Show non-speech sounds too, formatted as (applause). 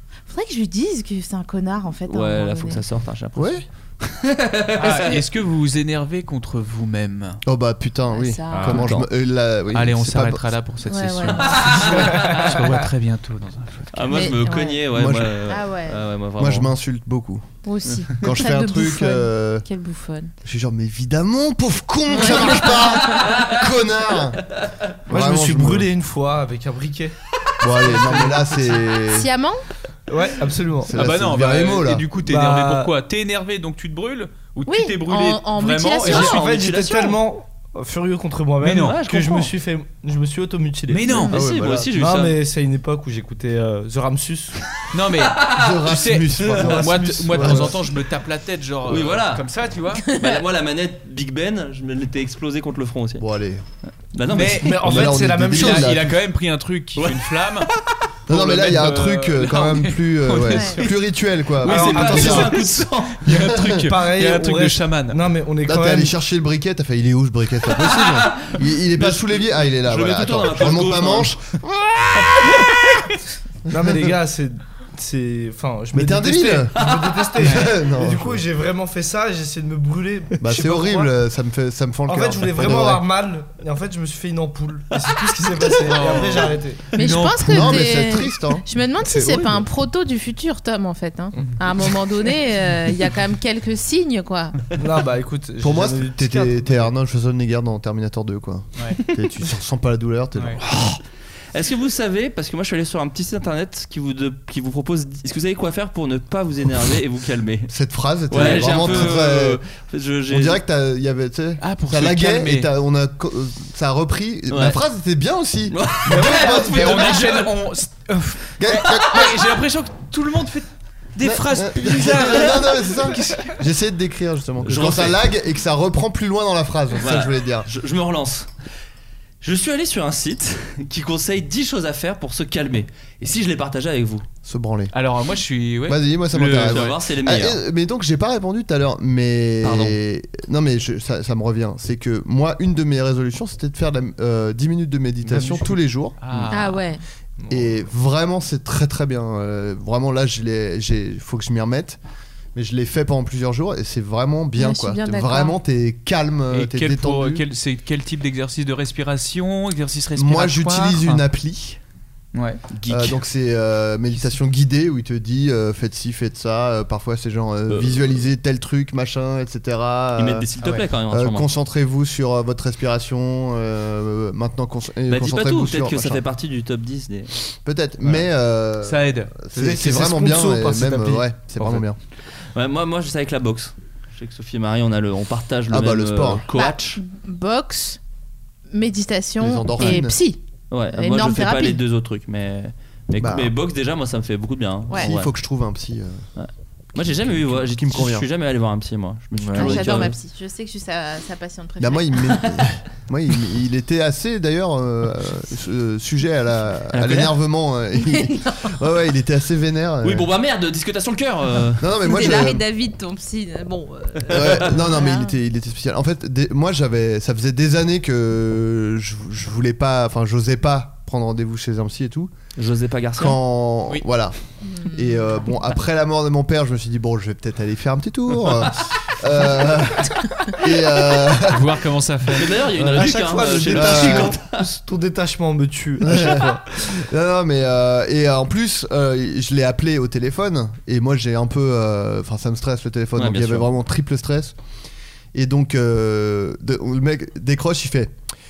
Faudrait que je lui dise que c'est un connard en fait. à un Ouais, moment là faut que donné. ça sorte, hein, j'ai l'impression. Ah, Est-ce que vous vous énervez contre vous-même Oh bah putain, oui. Ah, ça. Comment je Attends. me. euh, là, oui, Allez, on c'est pas- s'arrêtera là pour cette Ouais, session. ouais. on se revoit très bientôt dans un Ah, moi je Mais- me ouais. cognais, ouais. Moi, Moi, je- euh, Ah ouais. moi, Moi, je vraiment. m'insulte beaucoup. Moi aussi. Quand je fais Sale un de truc, bouffonne. euh, Quelle bouffonne. je suis genre, mais évidemment, pauvre con, que ça marche pas Connard Moi, je me Vraiment, suis brûlé une fois avec un briquet. Bon, allez, non, mais là, (laughs) c'est. Sciemment Ouais, absolument. c'est- là, Ah, c'est le verre et mots, là. et du coup t'es énervé Bah- pourquoi T'es énervé donc tu te brûles ou Oui, tu t'es brûlé en- en vraiment mutilation. et je suis En en fait, j'étais mutilation tellement furieux contre Mais moi-même non. Ah, je que je comprends. me suis fait, je me suis automutilé. Mais non. Mais Ah ouais, si, moi voilà. aussi j'ai eu non, ça. mais c'est à une époque où j'écoutais euh, The Ramsus. Non mais tu sais, Rasmus, pardon. moi, t- moi, de ouais. temps en temps je me tape la tête genre Oui, euh, voilà. comme ça tu vois. Bah, la- moi la manette Big Ben, je me l'étais explosée contre le front aussi. Bon, allez. Bah non, Mais- mais, Mais en On est fait, là, on c'est est la même débile, Il chose. a, là. il a quand même pris un truc qui fait une flamme. Non, non, Pour mais le là, il y a un mettre, euh, truc euh, là, quand on même est- plus, euh, on est ouais, sur- plus rituel, quoi. Oui, Alors, c'est pas Ah bah attention. c'est pas un Là, coup de sang. Il y a un truc. Pareil, il y a un on truc de reste- chaman. Non, mais on est t'es quand même. allé chercher le briquet, t'as fait, il est où ce briquet C'est pas possible. Il, il est pas Bah, sous l'évier. Ah, il est là, je le voilà. mets tout le temps Attends, dans je la remonte poche ma gauche, manche. Non, mais les gars, c'est. C'est. Enfin, je me Mais t'es un détestais. débile. Je me (laughs) détestais. Non, Et du je- coup, j'ai vraiment fait ça, j'ai essayé de me brûler. Bah, Je c'est sais pas pourquoi. horrible, ça me fait, ça me fend le En cœur. fait, je voulais pour de vraiment vrai. avoir mal, et en fait, je me suis fait une ampoule. Et c'est tout ce qui s'est passé. Et après, j'ai arrêté. Mais je Non. pense que Non, mais t'es- c'est triste, hein. Je me demande si C'est c'est horrible. pas Mm. un proto du futur, Tom, en fait. hein. À un moment donné, euh, il y a quand même quelques signes, quoi. Non, bah écoute. j'ai Pour moi, jamais eu de t'étais psychiatre. t'es Arnold Schwarzenegger dans Terminator 2, quoi. T'es- Tu sens pas la douleur, t'es Ouais. genre. (laughs) Est-ce que vous savez, parce que moi je suis allé sur un petit site internet qui vous, de- qui vous propose. Est-ce que vous savez quoi faire pour ne pas vous énerver et vous calmer Cette phrase était Ouais, j'ai un vraiment peu. très, euh, très. en fait, je- j'ai- On dirait que t'as- il y avait, tu sais, Ah pour ça se laguait calmer. et t'as- on a, co- euh, ça a repris. La Ouais. phrase était bien aussi. (laughs) Ouais. Mais on- Mais on mais enchaîne. on- Ouais, J'ai l'impression que tout le monde fait des Non, phrases non, bizarres. non, non, mais c'est ça. J'essayais de décrire justement. que Je quand ça refais. lag et que ça reprend plus loin dans la phrase, c'est ça Voilà. que je voulais dire. je, je me relance. Je suis allé sur un site qui conseille 10 choses à faire pour se calmer. Et si je les partageais avec vous Se branler. Alors moi je suis. ouais. Vas-y, moi ça Le- Tu m'intéresse. vas ouais. voir, c'est les Ah, meilleurs. euh, mais donc j'ai pas répondu tout à l'heure, mais Pardon. non mais je- ça, ça me revient, c'est que moi une de mes résolutions c'était de faire de la- euh, 10 minutes de méditation tous les jours Ah ouais. et vraiment c'est très très bien, Euh, vraiment là je l'ai, j'ai, faut que je m'y remette, mais je l'ai fait pendant plusieurs jours et c'est vraiment bien Ouais, je suis quoi, bien T'es- d'accord. vraiment t'es calme, Et euh, t'es quel, pour- détendu. quel- c'est quel type d'exercice de respiration, exercice respiratoire Moi j'utilise une appli, Ouais. Geek. Euh, donc c'est euh, méditation guidée où il te dit euh, faites ci, faites ça, Euh, parfois c'est genre euh, Euh. visualiser tel truc, machin, etc. Ils Euh, mettent des s'il te ah ouais. plaît quand même, hein, Euh, sûrement. concentrez-vous sur euh, votre respiration. euh, maintenant, con- et Bah dis pas tout, concentrez-vous peut-être sur. que ça machin. fait partie du top 10 des. Peut-être, Voilà. mais euh, Ça (laughs) aide. c'est- c'est c'est vraiment bien. sponsor et par cette même, appli, ouais, c'est en vraiment fait. bien. Ouais, moi, moi, je sais avec la boxe. Je sais que Sophie et Marie, on, a le, on partage le Ah bah, même, le sport. euh, coach. Boxe, Les méditation et endorphines. psy. ouais, Bah, moi, je énorme fais pas thérapie. les deux autres trucs, mais. Mais, Bah. mais boxe, déjà, moi, ça me fait beaucoup de bien. hein. Ouais. En Il vrai. faut que je trouve un psy. euh, Moi, j'ai jamais eu. voir- j'ai- qui me Je convient. suis jamais allé voir un psy, moi. Je me suis Ouais. toujours euh, Ah, dit, J'adore tiens, ma psy. Je sais que je suis sa, sa patiente préférée. Bah, moi, il, m'est- (laughs) moi, il, il était assez d'ailleurs euh, euh, sujet à la- la à l'énervement. (laughs) euh, il- ouais, ouais, il était assez vénère. euh. Oui, bon, bah merde, dis ce que t'as sur le cœur. euh. Non, non, mais moi, C'est je- Larry David, ton psy. Bon. euh, Ouais, non, non, mais voilà. il était, il était spécial. En fait, des- moi, j'avais, ça faisait des années que je, je voulais pas, enfin, j'osais pas prendre rendez-vous chez un psy et tout. José Pagarcia. Quand, Oui. voilà. Et euh, bon, après la mort de mon père, je me suis dit bon, je vais peut-être aller faire un petit (laughs) tour. Euh, et euh, Voir comment ça fait. Mais d'ailleurs, il y a une À réduc, chaque hein, fois, (laughs) euh, le chez le détache. psy. détachement, ton détachement me tue. (laughs) à chaque fois. non, non, mais euh, et euh, en plus, euh, je l'ai appelé au téléphone et moi j'ai un peu, euh, enfin, ça me stresse le téléphone, Ouais, donc il bien y avait sûr. vraiment triple stress. Et donc euh, de- le mec décroche, il fait